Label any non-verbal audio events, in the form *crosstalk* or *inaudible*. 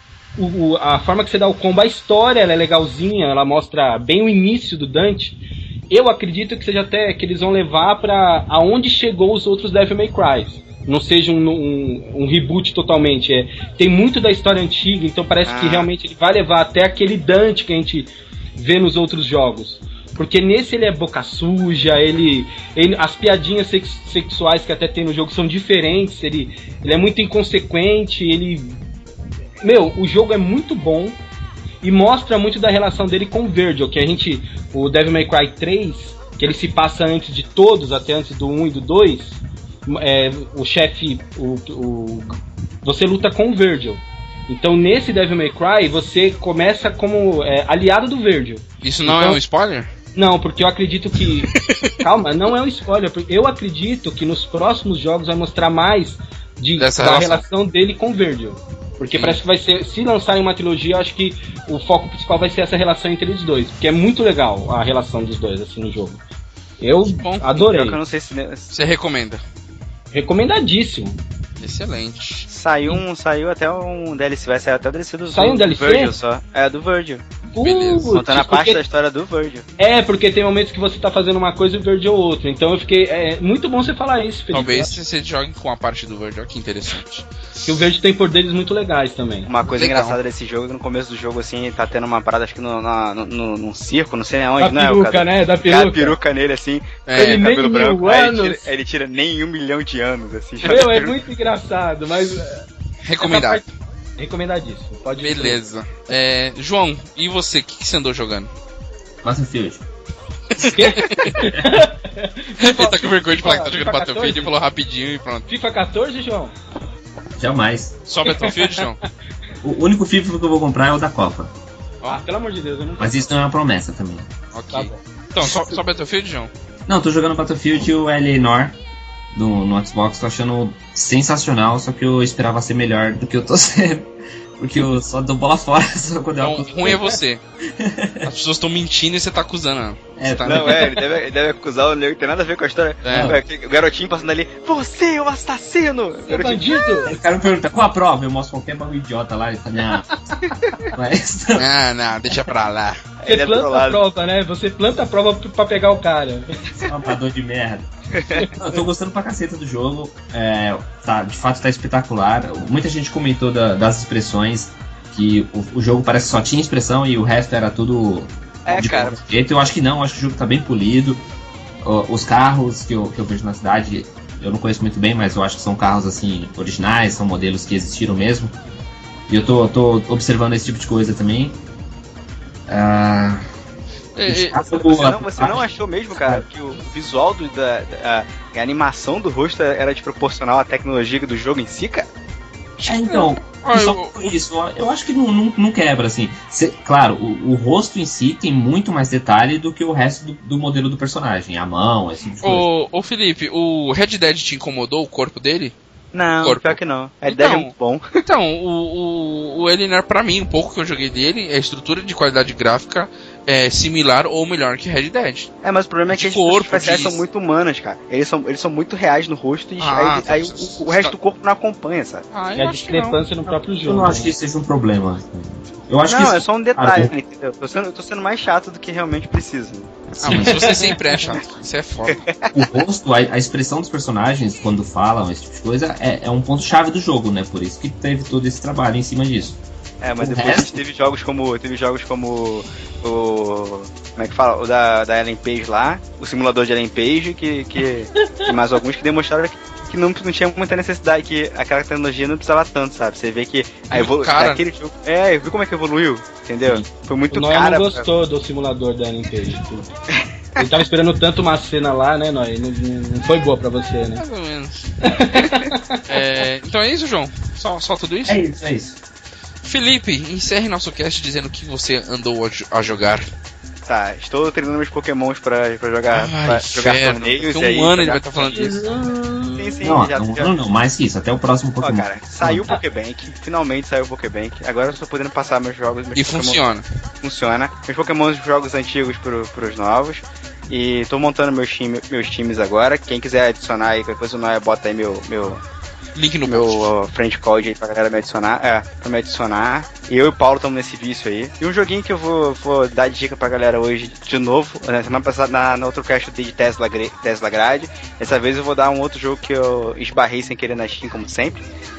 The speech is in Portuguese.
o- o- a forma que você dá o combo, a história ela é legalzinha, ela mostra bem o início do Dante. Eu acredito que seja até que eles vão levar pra aonde chegou os outros Devil May Cry. Não seja um, um- um reboot totalmente. É, tem muito da história antiga, então parece que Ah. realmente ele vai levar até aquele Dante que a gente vê nos outros jogos. Porque nesse ele é boca suja, ele, ele- as piadinhas sex- sexuais que até tem no jogo são diferentes, ele, ele é muito inconsequente, ele meu, o jogo é muito bom e mostra muito da relação dele com o Virgil, que a gente o Devil May Cry 3, que ele se passa antes de todos, até antes do 1 e do 2, é, o chefe o, o- você luta com o Virgil. Então nesse Devil May Cry você começa como é, aliado do Virgil. Isso não Então- é um spoiler? Não, porque eu acredito *laughs* que. Calma, não é um spoiler. porque Eu acredito que nos próximos jogos vai mostrar mais de, Dessa da relação. relação. dele com o Virgil. Porque Sim. parece que vai ser. Se lançarem uma trilogia, eu acho que o foco principal vai ser essa relação entre eles dois. Porque é muito legal a relação dos dois, assim, no jogo. Eu Bom, adorei. Pior que eu não sei se... Você recomenda? Recomendadíssimo. Excelente. Saiu um, saiu até um DLC, vai sair até o DLC do Saiu um DLC? Virgil só. É, do Virgil. Uh, Beleza. Putz, Contando a parte da porque- história do Virgil. É, porque tem momentos que você tá fazendo uma coisa e o Virgil outra. Então eu fiquei. É muito bom você falar isso, Felipe. Talvez você jogue com a parte do Verde, olha que interessante. Que o Virgil tem poderes muito legais também. Uma coisa Legal. engraçada desse jogo, é que no começo do jogo, assim, tá tendo uma parada, acho que no, na, no, no- num circo, não sei aonde, Da não é? o peruca, cara- né? Da o cara peruca. peruca nele, assim, É, Ele nem cabelo mil branco, aí ele, anos. tira, aí ele tira nem um milhão de anos, assim. já Meu, é peruca. muito engraçado, mas. é, recomendado. essa parte- Recomendadíssimo. Pode ir. Beleza. É, João, e você? O que, que você andou jogando? Battlefield. Ele tá com vergonha de falar que tá jogando FIFA Battlefield 14? e falou rapidinho e pronto. FIFA 14, João? Jamais. Só Battlefield, João? O único FIFA que eu vou comprar é o da Copa. Ah, pelo amor de Deus, eu não. Mas isso não é uma promessa também. Ok. Tá bom. Então, só, só Battlefield, João? Não, tô jogando Battlefield e o LA Noir no, no Xbox, tô achando sensacional, só que eu esperava ser melhor do que eu tô *laughs* sendo. Porque eu só dou bola fora *laughs* só quando Então, eu ruim é você. As pessoas estão mentindo e você tá acusando. ela. É, Você tá- Não, é, ele deve, ele deve acusar o nego, tem nada a ver com a história. É. Ué, que- O garotinho passando ali, você é o assassino! O Seu garotinho, bandido! O cara me pergunta qual a prova? Eu mostro qualquer bagulho idiota lá tá e *laughs* fala, não. Mas não. Ah, não, deixa pra lá. ele é Você planta a trollado. prova, né? Você planta a prova p- pra pegar o cara. *laughs* É Amador de merda. Não, eu tô gostando pra caceta do jogo. é, tá, de fato tá espetacular. Muita gente comentou da- das expressões. Que o, o jogo parece que só tinha expressão e o resto era tudo. É, de cara. qualquer jeito. Eu acho que não, eu acho que o jogo tá bem polido. Ó, os carros que eu, que eu vejo na cidade, eu não conheço muito bem, mas eu acho que são carros assim, originais, são modelos que existiram mesmo. E eu tô, tô observando esse tipo de coisa também. Ah, É, é, Você não, você não achou mesmo, cara, que o visual do- da, da- a, a animação do rosto era desproporcional à tecnologia do jogo em si, cara? É, então, Ah, só eu- por isso, eu- eu acho que não, não, não quebra, assim. Cê- claro, o, o rosto em si tem muito mais detalhe do que o resto do, do modelo do personagem. A mão, esse tipo de coisa. Ô, ô Felipe, o Red Dead te incomodou o corpo dele? Não, Corpo. pior que não. É Então. então, é muito bom. Então, o, o, o Elinar, pra mim, um pouco que eu joguei dele, é a estrutura de qualidade gráfica é similar ou melhor que Red Dead. É, mas o problema é que De as pessoas corpo, especiais são diz. muito humanas, cara. Eles são, eles são muito reais no rosto e Ah, aí, aí tá. o, o resto do corpo não acompanha, sabe? Ah, eu É a acho que não. discrepância no próprio Eu jogo. não acho né? que isso seja um problema. Eu acho não, que isso é só um detalhe, Ah, bom. entendeu? Tô sendo, eu tô sendo mais chato do que realmente preciso. é Ah, mas você sempre é chato. Isso é foda. o rosto, a, a expressão dos personagens quando falam, esse tipo de coisa, é, é um ponto-chave do jogo, né? Por isso que teve todo esse trabalho em cima disso. É, mas O depois resto? teve jogos como. Teve jogos como o. Como é que fala? O da, da Ellen Page lá, o simulador de Ellen Page, que. que e mais alguns que demonstraram que, que não, não tinha muita necessidade, que aquela tecnologia não precisava tanto, sabe? Você vê que a Muito evolu- Hum, cara. daquele jogo. É, viu como é que evoluiu? Entendeu? Foi muito O Noé cara. não gostou do simulador da Limpage. Ele tava esperando tanto uma cena lá, né, Noé? Não, não- não foi boa pra você, *laughs* né? Mais ou menos. *laughs* É, então é isso, João? Só, só tudo isso? É isso, é isso. Felipe, encerre nosso cast dizendo que você andou a, jo- a jogar. Tá, estou treinando meus pokémons pra, pra Ah, jogar, pra jogar inferno. torneios. Daqui e a aí, um ano pra ele vai jogar- estar falando isso. Sim, sim, Não, já, não, já- não, não, mais que isso. Até o próximo Ó, Pokémon. cara, saiu o Pokébank, finalmente saiu o Pokébank. Agora eu tô podendo passar meus jogos, meus E Pokémon- funciona. funciona. Meus Pokémon dos jogos antigos pro, pros novos. E tô montando meus, time, meus times agora. Quem quiser adicionar aí, depois o Noé bota aí meu, meu, Link no meu post. ó, friend code aí pra galera me adicionar. É, pra me adicionar. E eu e o Paulo estamos nesse vício aí. E um joguinho que eu vou, vou dar dica pra galera hoje de novo. Na semana passada, na, na outro cast eu dei de Tesla, Gre- Tesla Grade. Dessa vez eu vou dar um outro jogo que eu esbarrei sem querer na Steam, como sempre.